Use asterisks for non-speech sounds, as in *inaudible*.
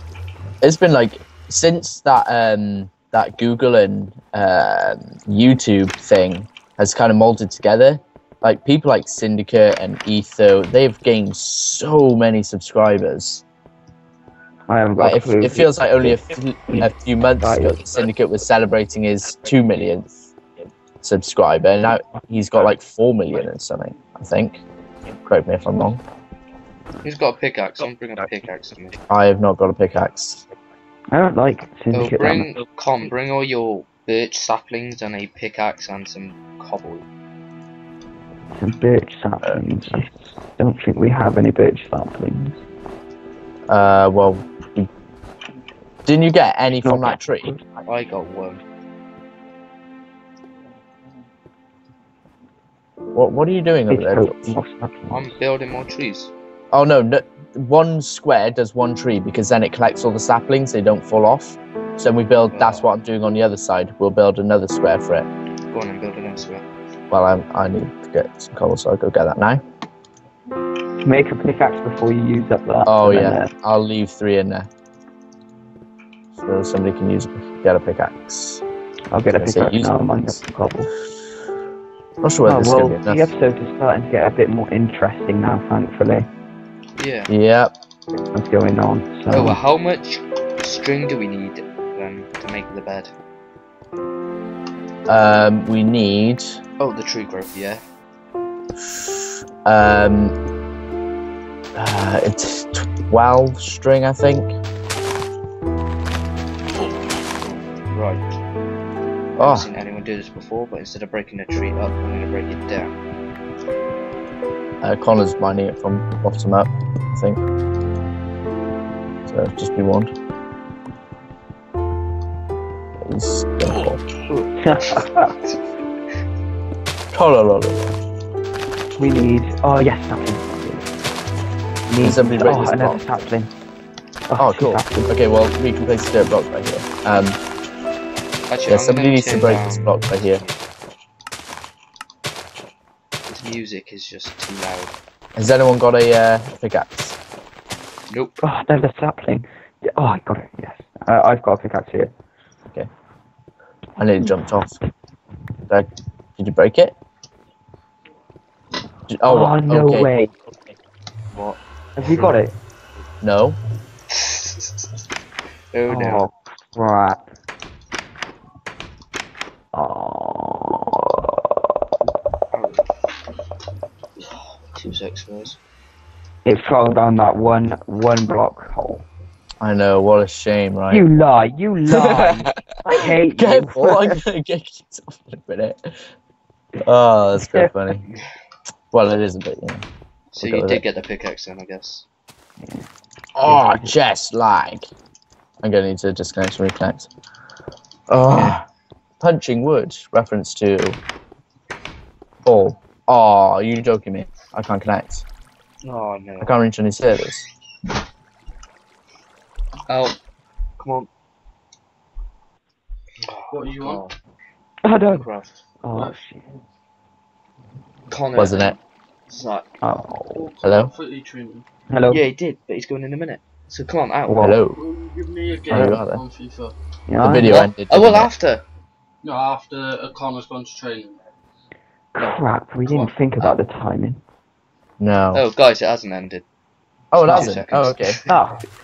It's been like since that um that Google and um YouTube thing has kind of molded together. Like people like Syndicate and Etho, they've gained so many subscribers. I haven't got Like, a it, clue. it feels like only a few, a few months ago, the Syndicate was celebrating his two millionth subscriber, and now he's got like four million and something. I think. Correct me if I'm wrong. Who's got a pickaxe? Someone bring a pickaxe to me. I have not got a pickaxe. I don't like syndicate. that bring, much. Com, bring all your birch saplings and a pickaxe and some cobble. Some birch saplings. I don't think we have any birch saplings. Uh, well, we- didn't you get any from that tree? I got one. What What are you doing over there? hope, more saplings. I'm building more trees. Oh no, no, one square does one tree because then it collects all the saplings. They don't fall off. So we build. That's what I'm doing on the other side. We'll build another square for it. Go on and build an elsewhere. Well, I I need to get some coal, so I'll go get that now. Make a pickaxe before you use up that. Oh yeah, uh, I'll leave three in there. So somebody can use get a pickaxe. I'll get a I say pickaxe use now. it. I might have some cobble. Not sure whether Oh, this is well, going to the be enough. episode is starting to get a bit more interesting now, thankfully. Yeah. Yep. What's going on? So, Oh, well, how much string do we need then to make the bed? Um, we need Oh, the tree growth, yeah. um, uh, it's twelve string, I think. Right. I've Oh, seen anyone do this before, but instead of breaking a tree up, I'm gonna break it down. uh, Connor's mining it from bottom up, I think. So just be warned. He's gonna fall. *laughs* We need. Oh yes, sapling. We Need, somebody break oh, this another block? sapling. Oh, two cool. saplings. Okay, well, we can place the dirt blocks right here. Um, Actually, Yeah, I'm somebody needs to turn break this block right here. This music is just too loud. has anyone got a uh, pickaxe? Nope. Oh, there's a sapling. Oh, I got it. Yes, uh, I've got a pickaxe here. Okay. I nearly jumped off. Did, I, did you break it? Did- oh, Oh, no okay. way. What? Have you got it? No. *laughs* oh no. Oh, crap. Oh. Two six guys. It fell down that one one block hole. I know. What a shame, right? You lie. You lie. *laughs* I hate Careful, you. *laughs* I'm gonna get kicked off in a minute. Oh, that's quite *laughs* funny. Well, it is a bit, yeah. So We'll you did it. get the pickaxe then, I guess. Oh, just like. I'm gonna need to disconnect and reconnect. Oh, ah. Punching wood. Reference to Paul. Oh, are you joking me? I can't connect. Oh no. I can't reach any servers. Oh, come on. What are you on? Oh, no. Craft. Oh, shit. Connor. Wasn't it? Zach. Oh. Hello? Completely training. Hello. Yeah, he did, but he's going in a minute. So come on, out. Well, Hello. Will you give me a Oh, game you on FIFA? Yeah, The video What? ended. Oh, well, it? after. No, after uh, Connor's gone to training. Crap, we didn't think about the timing. No. Oh, guys, it hasn't ended. Oh, it two hasn't. seconds. Oh, okay. *laughs* Ah,